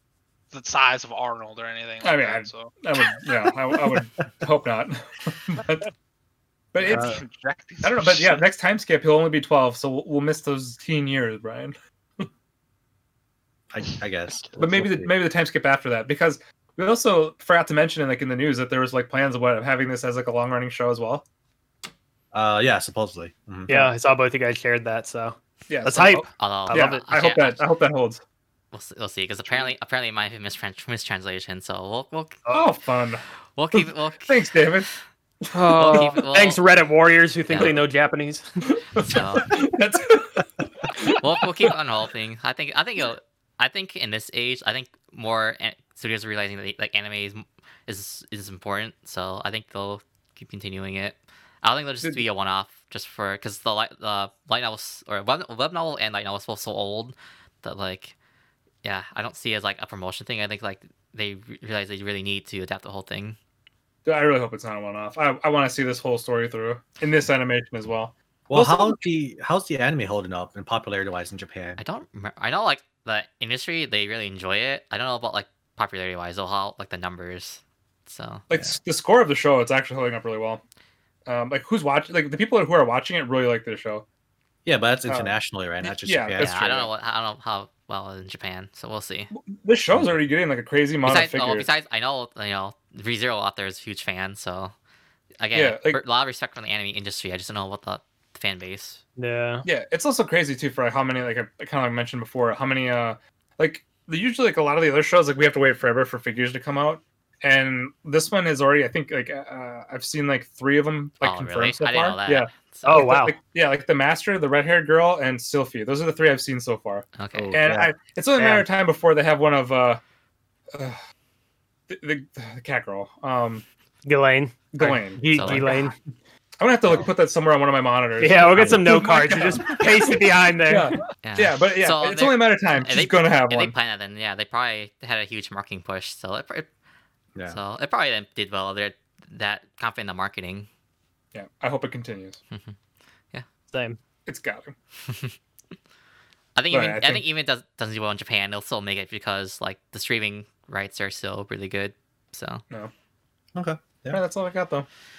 the size of Arnold or anything. I like mean, that, I- so I would, yeah, I, I would hope not. but, but it's, Uh, Injecting I don't know. some But yeah, shit. next time skip, he'll only be 12, so we'll, we'll miss those teen years, Brian. I, I guess. But maybe the maybe the time skip after that because we also forgot to mention in like in the news that there was like plans of what of having this as like a long running show as well. Uh, yeah, supposedly. Mhm. Yeah, I saw both you guys shared that. So Yeah, That's so- hype. Although, I yeah, love it. I hope can't- that I hope that holds. We'll see, we'll see, because apparently, apparently, it might be mistran- mistranslation. So we'll, we'll, Oh, fun! we'll keep it. We'll, Thanks, David. we'll keep it. We'll, Thanks, Reddit warriors who think Yeah. they know Japanese. so That's we'll, we'll keep it on hoping. I think, I think, it'll, I think, in this age, I think more an- studios are realizing that like anime is is is important. So I think they'll keep continuing it. I don't think they'll just Did- be a one off, just for because the light the light novels or web, web novel and light novels both so old that like, yeah, I don't see it as like a promotion thing. I think like they re- realize they really need to adapt the whole thing. Dude, I really hope it's not a one off. I, I want to see this whole story through in this animation as well. Well, Well, some- how's the how's the anime holding up in popularity wise in Japan? I don't. remem- I know like the industry, they really enjoy it. I don't know about like popularity wise, or how like the numbers. So Like s- the score of the show, it's actually holding up really well. Um, like who's watching? Like the people who are watching it really like this show. Yeah, but that's Uh, internationally, right? Not just yeah, Japan. that's yeah, true, I don't yeah. know. What, I don't know how well in Japan. So we'll see. This Mm. show's already getting like a crazy amount Besides, of oh, figures. besides, I know you know ReZero out there is a huge fan. So again, Yeah, like- r- a lot of respect from the anime industry. I just don't know what the fan base. Yeah. yeah it's also crazy too for like, how many like i kind of like mentioned before how many uh like the- usually like a lot of the other shows like we have to wait forever for figures to come out and this one is already i think like uh, i've seen like three of them like oh, confirmed really? so I far didn't know that. yeah So, Oh, Like, the- wow. like- yeah like the master the red-haired girl and sylphie those are the three i've seen so far Okay. Oh, and yeah. I, it's only a matter of time before they have one of uh, uh the, the, the cat girl um Ghislaine. Galen. G- So, like, Ghislaine. i'm gonna have to like put that somewhere on one of my monitors Yeah, we'll get some Oh note my cards. You God. just paste it behind there. yeah, yeah, but yeah, So it's they- only a matter of time. and She's they- gonna have If they one. plan that, then yeah, they probably had a huge marketing push. So it, pr- it Yeah. so it probably then did well. They're that confident in the marketing. Yeah, I hope it continues. Same. It's got to. I think Right, even I I think, think- even if it does, doesn't do well in Japan, they'll still make it because like the streaming rights are still really good. So Okay. Yeah. Yeah, that's all I got though.